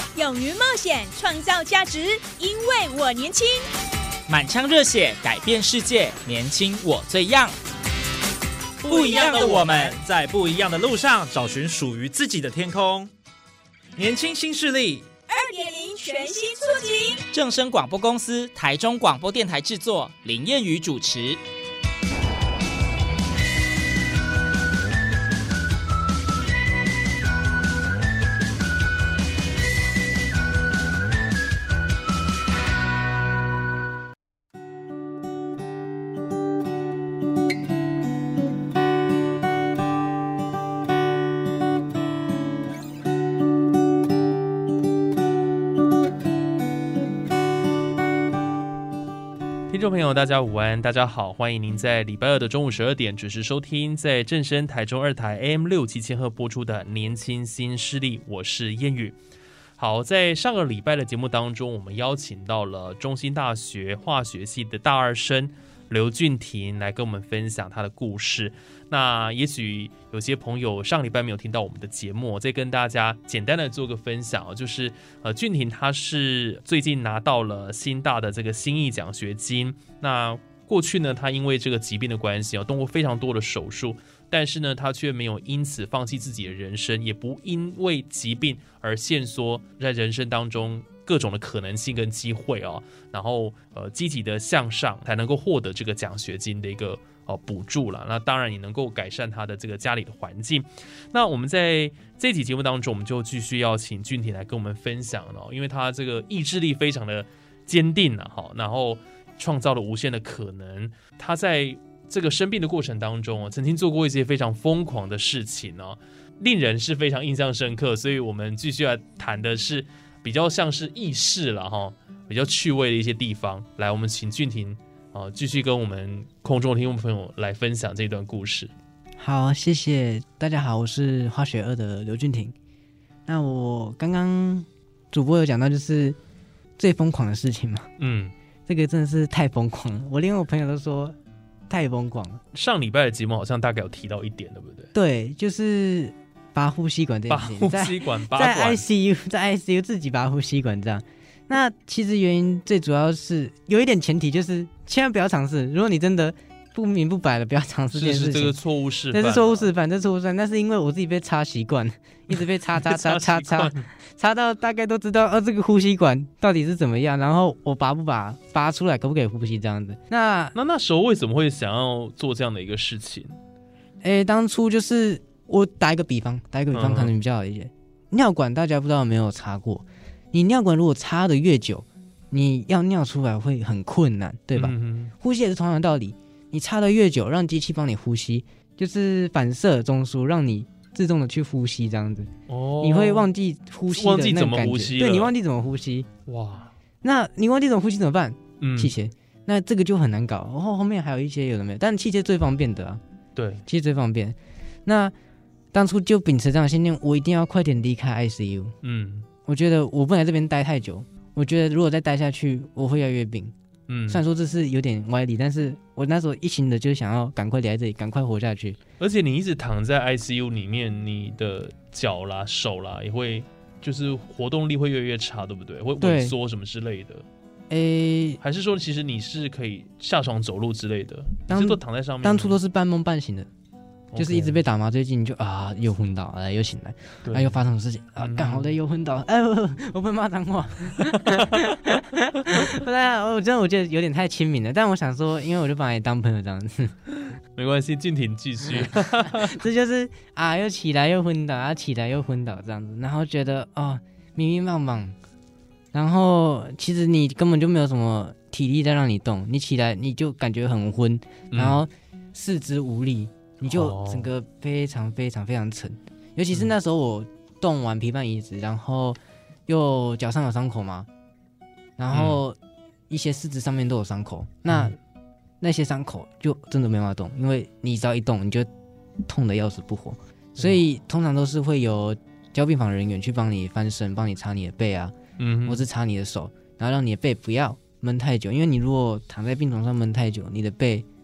勇于冒险，创造价值，因为我年轻。满腔热血改变世界，年轻我最样。不一样的我们，在不一样的路上找寻属于自己的天空。年轻新势力，二点零全新出击，正声广播公司台中广播电台制作，林燕瑜主持。听众朋友，大家午安，大家好，欢迎您在礼拜二的中午十二点准时收听，在正声台中二台 AM 六七千赫播出的《年轻新势力》，我是燕宇。好，在上个礼拜的节目当中，我们邀请到了中兴大学化学系的大二生刘俊廷来跟我们分享他的故事。那也许有些朋友上礼拜没有听到我们的节目，我再跟大家简单的做个分享哦，就是呃，俊廷他是最近拿到了新大的这个新意奖学金。那过去呢，他因为这个疾病的关系哦，动过非常多的手术，但是呢，他却没有因此放弃自己的人生，也不因为疾病而限缩在人生当中各种的可能性跟机会哦，然后呃，积极的向上，才能够获得这个奖学金的一个。哦，补助了，那当然也能够改善他的这个家里的环境。那我们在这期节目当中，我们就继续要请俊廷来跟我们分享了哦，因为他这个意志力非常的坚定了哈，然后创造了无限的可能。他在这个生病的过程当中哦，曾经做过一些非常疯狂的事情哦，令人是非常印象深刻。所以我们继续来谈的是比较像是轶事了哈，比较趣味的一些地方。来，我们请俊廷哦，继续跟我们空中的听众朋友来分享这段故事。好，谢谢大家好，我是化学二的刘俊廷。那我刚刚主播有讲到，就是最疯狂的事情嘛，嗯，这个真的是太疯狂了，我连我朋友都说太疯狂了。上礼拜的节目好像大概有提到一点，对不对？对，就是拔呼吸管这件拔事呼情，在吸 管，拔在管， ICU 在 ICU 自己拔呼吸管这样。那其实原因最主要是有一点前提，就是千万不要尝试。如果你真的不明不白的，不要尝试是这件是事这情。个错误示那范，啊是错误示范，这是错误示范。那是因为我自己被插习惯了，一直被 插插插插插，插到大概都知道，呃，这个呼吸管到底是怎么样，然后我拔不拔，拔出来可不可以呼吸这样子。那那那时候为什么会想要做这样的一个事情？诶，当初就是我打一个比方，打一个比嗯方可能比较好一些。尿管大家不知道有没有插过，你尿管如果插的越久，你要尿出来会很困难，对吧？嗯呼吸也是同样的道理，你插的越久，让机器帮你呼吸，就是反射中枢，让你自动的去呼吸这样子，哼哦，你会忘记呼吸的忘记怎那种么感呼觉，吸对了你忘记怎么呼吸，哇，那你忘记怎么呼吸怎么办？嗯，器械，那这个就很难搞。然后后面还有一些有的没有，但器械最方便的啊，对，器械最方便。那当初就秉持这样的信念，我一定要快点离开 ICU。嗯我觉得我不能在这边待太久，我觉得如果再待下去，我会越来越病。嗯，虽然说这是有点歪理，但是我那时候一心的就是想要赶快离开这里，赶快活下去。而且你一直躺在 ICU 里面，你的脚啦、手啦也会。就是活动力会越来越差，对不对？会对萎缩什么之类的，诶、还是说其实你是可以下床走路之类的？你当是都躺在上面吗，当初都是半梦半醒的，嗯 OK 就是一直被打麻醉剂，你就啊又昏倒，哎又醒来，对哎又发生什么事情啊？嗯干好累又昏倒，哎我 我被骂脏话。不然我真的我觉得有点太亲民了，但我想说，因为我就把你当朋友这样子，没关系，静婷继 续。这就是啊又起来又昏倒，啊起来又昏倒这样子，然后觉得哦迷迷茫茫，然后其实你根本就没有什么体力在让你动，你起来你就感觉很昏，然后四肢无力，你就整个非常非常非常沉。尤其是那时候我动完皮瓣移植，然后又脚上有伤口嘛，然后一些四肢上面都有伤口，那那些伤口就真的没办法动，因为你只要一动你就痛的要死不活，所以通常都是会有交病房人员去帮你翻身，帮你擦你的背啊，嗯，嗯或是擦你的手，然后让你的背不要闷太久，因为你如果躺在病床上闷太久，你的背